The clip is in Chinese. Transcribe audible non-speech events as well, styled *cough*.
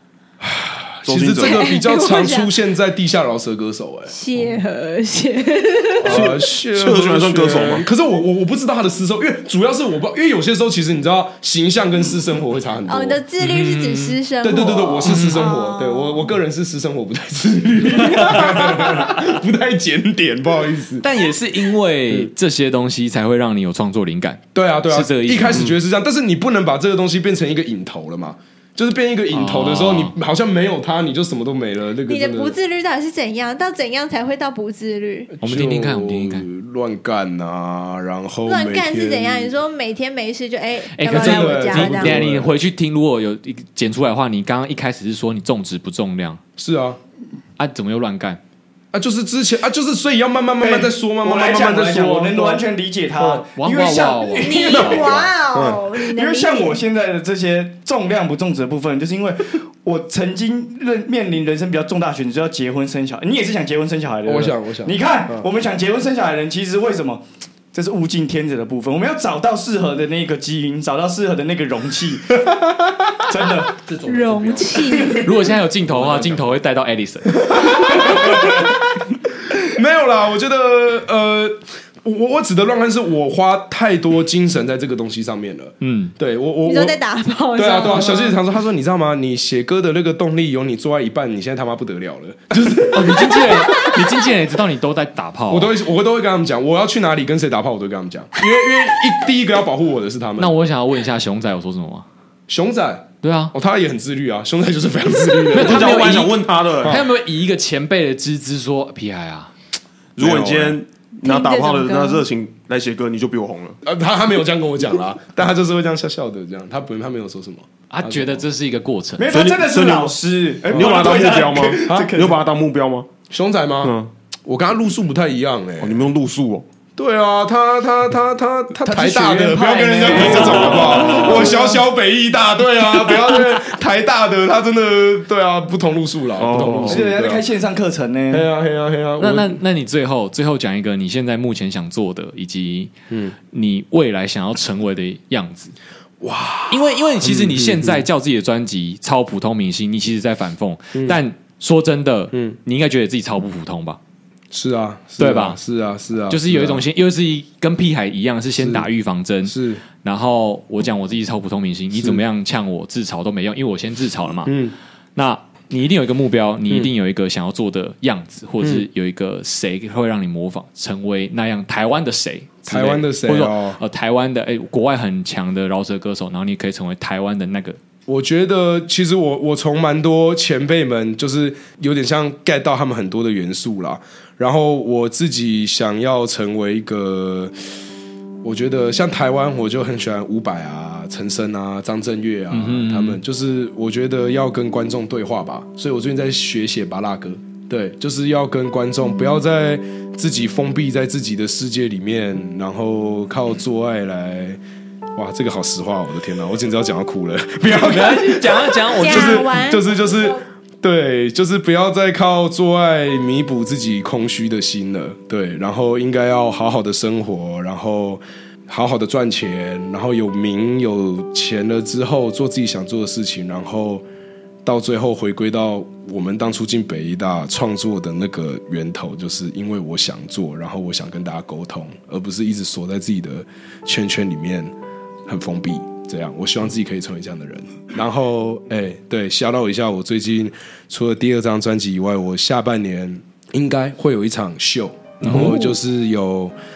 周其星实哲这个比较常我想出现在地下饶舌歌手、 *laughs* 谢和谢，哎，呃，谢谢和弦算歌手吗可是我我我不知道他的私生，因为主要是我不，因为有些时候其实你知道形象跟私生活会差很多。哦，你的自律是指私生活？嗯对对对对，我是私生活，哦对我我个人是私生活不太自律， *laughs* 不太检点，不好意思。但也是因为这些东西才会让你有创作灵感。对啊，对啊，是这个意思嗯一开始觉得是这样，但是你不能把这个东西变成一个引头了嘛。就是变一个引头的时候，哦你好像没有他，你就什么都没了。那个你的真不自律到底是怎样？到怎样才会到不自律？我们听听看，我们听听看。就乱干呐，然后乱干是每天怎样？你说每天没事就哎，哎，要不可要是来我真家的这你样等一 *laughs* 下？你回去听，如果有一个剪出来的话，你刚刚一开始是说你重质不重量是啊，啊，怎么又乱 *laughs* 干？啊，就是之前啊，就是所以要慢慢慢慢再说，慢慢我慢来慢讲，慢我慢哎来再讲，说。我能完全理解他，哇因哇为像哇哇你哇哦，你能因为理像我解现在的这些重量不重质的部分，就是因为我曾经认面临人生比较重大的选择，就要结婚生小孩。你也是想结婚生小孩的，对不对我想我想你看嗯，我们想结婚生小孩的人，其实为什么？这是物竞天择的部分，我们要找到适合的那个基因，找到适合的那个容器，真的。容器，如果现在有镜头的话，镜头会带到 Edison。没有啦，我觉得呃，我我我指的乱干是我花太多精神在这个东西上面了。嗯，对我我你我说在打炮？对啊对啊，小心谢常说，他说你知道吗？你写歌的那个动力有你做爱一半，你现在他妈不得了了。哦，你经纪人，你经纪人也知道你都在打炮啊，我都会我都会跟他们讲，我要去哪里跟谁打炮，我都会跟他们讲，因为因为一第一个要保护我的是他们。那我想要问一下熊仔有说什么吗？熊仔对啊，哦，他也很自律啊，熊仔就是非常自律的。没有我他想没有我还以想问他的，他有没有以一个前辈的资质说皮海啊？如果你今天拿打炮的啊听这种那歌热情来写歌，你就比我红了。呃，他他没有这样跟我讲啦，但他就是会这样笑笑的这样，他不他没有说什么。他觉得这是一个过程没，有，所他以你真的是所以你老师，哎你有把它当目标吗？我啊对他这，个你有把它当目标吗？熊仔吗？嗯我跟他路数不太一样哎、哦，你们用路数 *laughs* 哦。对啊，他他他他他他台是大学的，院不要派跟人家呢比这种好不好？我小小北艺大，对啊，不要跟台大的，他真的对啊，不同路数啦，哦不同路而数。且人家在对开啊线上课程呢。嘿啊嘿啊嘿啊！那我那那你最后最后讲一个你现在目前想做的，以及嗯你未来想要成为的样子。哇！因为因为其实你现在叫自己的专辑超普通明星，你其实在反讽，但说真的，嗯，你应该觉得自己超不普通吧？是啊，是啊对吧是啊是啊，就是有一种是先，又是一跟屁孩一样，是先打预防针啊，是然后我讲我自己超普通明星，你怎么样呛我自嘲都没用，因为我先自嘲了嘛。嗯，那你一定有一个目标，你一定有一个想要做的样子，或者是有一个谁会让你模仿，成为那样台湾的谁之类，台湾的谁或者说哦呃台湾的哎国外很强的饶舌歌手，然后你可以成为台湾的那个。我觉得其实我我从蛮多前辈们，就是有点像 get 到他们很多的元素啦。然后我自己想要成为一个，我觉得像台湾，我就很喜欢伍佰啊、陈升啊、张震岳啊，嗯哼他们就是我觉得要跟观众对话吧，所以我最近在学写巴拉歌，对，就是要跟观众不要再自己封闭在自己的世界里面，然后靠做爱来。哇，这个好实话，我的天哪，我简直要讲到哭了！ *laughs* 不要 *laughs* 没关系讲啊讲啊我就讲完是就是就是，对，就是不要再靠做爱弥补自己空虚的心了。对，然后应该要好好的生活，然后好好的赚钱，然后有名有钱了之后，做自己想做的事情，然后到最后回归到我们当初进北医大创作的那个源头，就是因为我想做，然后我想跟大家沟通，而不是一直锁在自己的圈圈里面很封闭。这样，我希望自己可以成为这样的人。然后，哎、对，吓到我一下。我最近除了第二张专辑以外，我下半年应该会有一场秀，然后就是有。